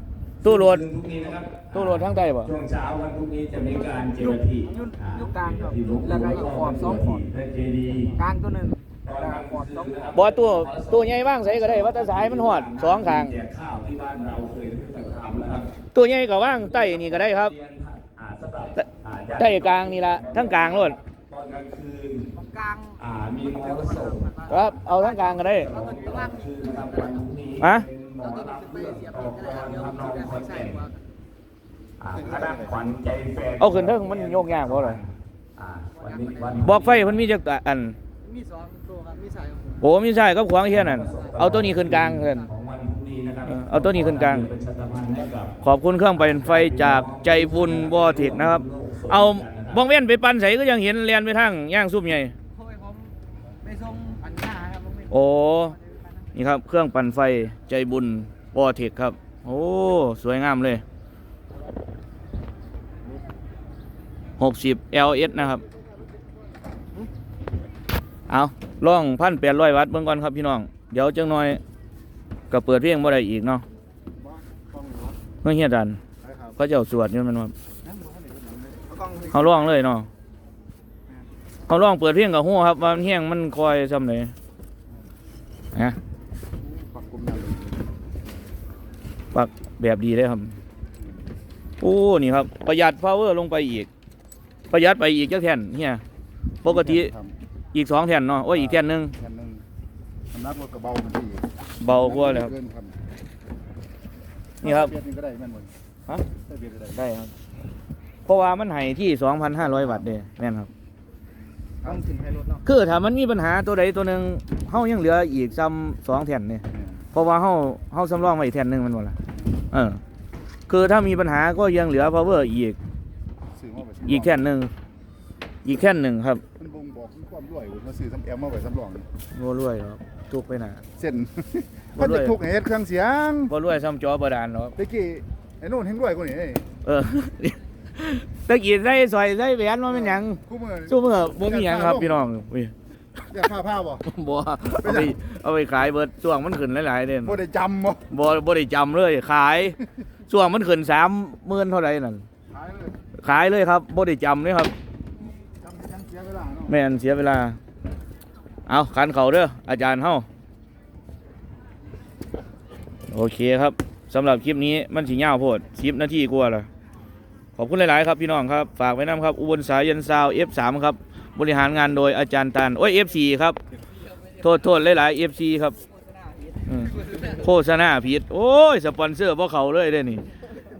ตู้โหลดซึ่งพรุ่งนี้นะครับตู้โหลดทั้งใต้บ่ช่วงเช้าวันพรุ่งนี้จะมีการเจรทียุดอ่ยุดกลางครับเจรทีแล้วก็อีกขอบสองขอบและเจดีย์กลางตัวหนึ่งตอนกลางคืนนะครับบ่ตัวตัวใหญ่ว่างใส่ก็ได้ว่าแต่สายมันฮอดสองข้างแจกข้าวที่บ้านเราเคยได้ทำนะครับตัวใหญ่ก็ว่างใต้นี่ก็ได้ครับ ใต้กลางนี่ละทั้งกลางโลดตอนกลางคืนตรงกลางอ่ามีมอเตอร์ศพครับเอาทั้งกลางก็ได้แล้วก็ตัวล่างคือนะครับวันพรุ่งนี้ฮะเป็นหมอแล้วก็รับไปเรื่องเสียบต่ออีกก็ได้กครับรเดี๋ยวทำนองคอนใส่แก่นว่าอ่าคณะขวัญใจแฟนเอาขึ้นเทิงมันโยกยากบ่ล่ะอ่าวันนี้วันบอกไฟมันมีจักอันมีสองตัวครับมีสายโอ้มีใช่กับขวางเฮียนั่นเอาตัวนี้ขึ้นกลางเพิ่นของวันพรุ่งนี้นะครับเออเอาตัวนี้ขึ้นกลางประชาสัมพันธ์ให้กับขอบคุณเครื่องปั่นไฟจากใจบุญบอเทคนะครับ เอาบ้องเว้นไปปั่นใส่ก็ยังเห็นเรียนไปทางย่างซุปใหญ่โอ้ยผมไปส่งปัญญาครับผมไม่โอ้นี่ครับ เครื่องปั่นไฟใจบุญบอเทคครับ โอ้ สวยงามเลย60 LS นะครับ เอาล่องพันแปดร้อยวัตต์เบิ่งก่อนครับพี่น้อง เดี๋ยวจังหน่อยก็เปิดเพลงบ่ได้อีกเนาะต้องรถเมื่อเฮียดันไปครับเขาเจ้าสวดอยู่แมันว่า กล้องสิเขาร้องเลยเนาะเขาร้องเปิดเพลงกับฮู้ครับว่ามันเฮียงมันคอยซ้ำเลยฮะปรับกลุ่มนั่นเลยปักแบบดีเลยครับโอ้นี่ครับ ประหยัดพาวเวอร์ลงไปอีก ประหยัดไปอีกจักแท่นเฮียปกติครับอีกสองแท่นเนาะโอ้ยอีกแท่นหนึงแผ่นหนึงน้ำหนักรถกระเบามันที่เบากว่าเลยครับเกินครับนี่ค รับเบียดนี่ก็ได้แม่นบ่ฮะใส่เบียดก็ได้ได้ครับเพราะว่ามันให้ที่2,500วัตต์เด้แม่นครับต้องขึ้นให้รถเนาะคือถ้ามันมีปัญหาตัวใดตัวหนึ่งเฮายังเหลืออีกซ้ำสองแท่นเนี่ยเพราะว่าเฮาเฮาสำรองไว้อีกแท่นหนึงแมันบ่ล่ะเออ คือถ้ามีปัญหาก็ยังเหลือ power อีกซื้อมาไว้อีกแท่นหนึ่งอีกแท่นหนึ่งครับมันบ่งบอกถึงความรวยเว้ยมาซื้อสำแอมมาไว้สำรองนี่บ่รวยครับทุกไปหนา เส้นบ่มันรวย จะทุกข์ให้เฮ็ดเครื่องเสียงบ่รวยซ้ำจอบาดาลหรอกตะกี้ไอ้นู่นเห็นรวยกว่านี่เอ้ยเออ ตะกี้ใส่สอยใส่แหวนว่าเป็นหยังคู่มือสู้เมื่อบ่มีหยังครับพี่น้องอุ้ยอยากผ้าผ้าบ่บ่เอาไปเอาไปขายเบิดช่วงมันขึ้นหลายๆเด้นบ่ได้จำบ่บ่บ่ได้จำเลย ขายช่วงมันขึ้น30,000เท่าไหร่นั่นขายเลยขายเลยครับบ่ได้จำเลยครับจำยังเสียเวลาเนาะแม่นเสียเวลา เอาคันเขาเด้ออาจารย์เฮาโอเคครับสำหรับคลิปนี้มันสิยาวโพด10นาทีกว่าและข อบคุณหลาย ๆ ครับพี่น้องครับ ฝากไว้นํครับ อุบลสายยันซาวเอฟสามครับ บริหารงานโดยอาจารย์ตันโอ้ย F4 ครับ โทษโทษหลาย ๆ เอฟซีครับอืมโฆษณาผิด โอ้ย สปอนเซอร์พวกเขาเลยเด้อนี่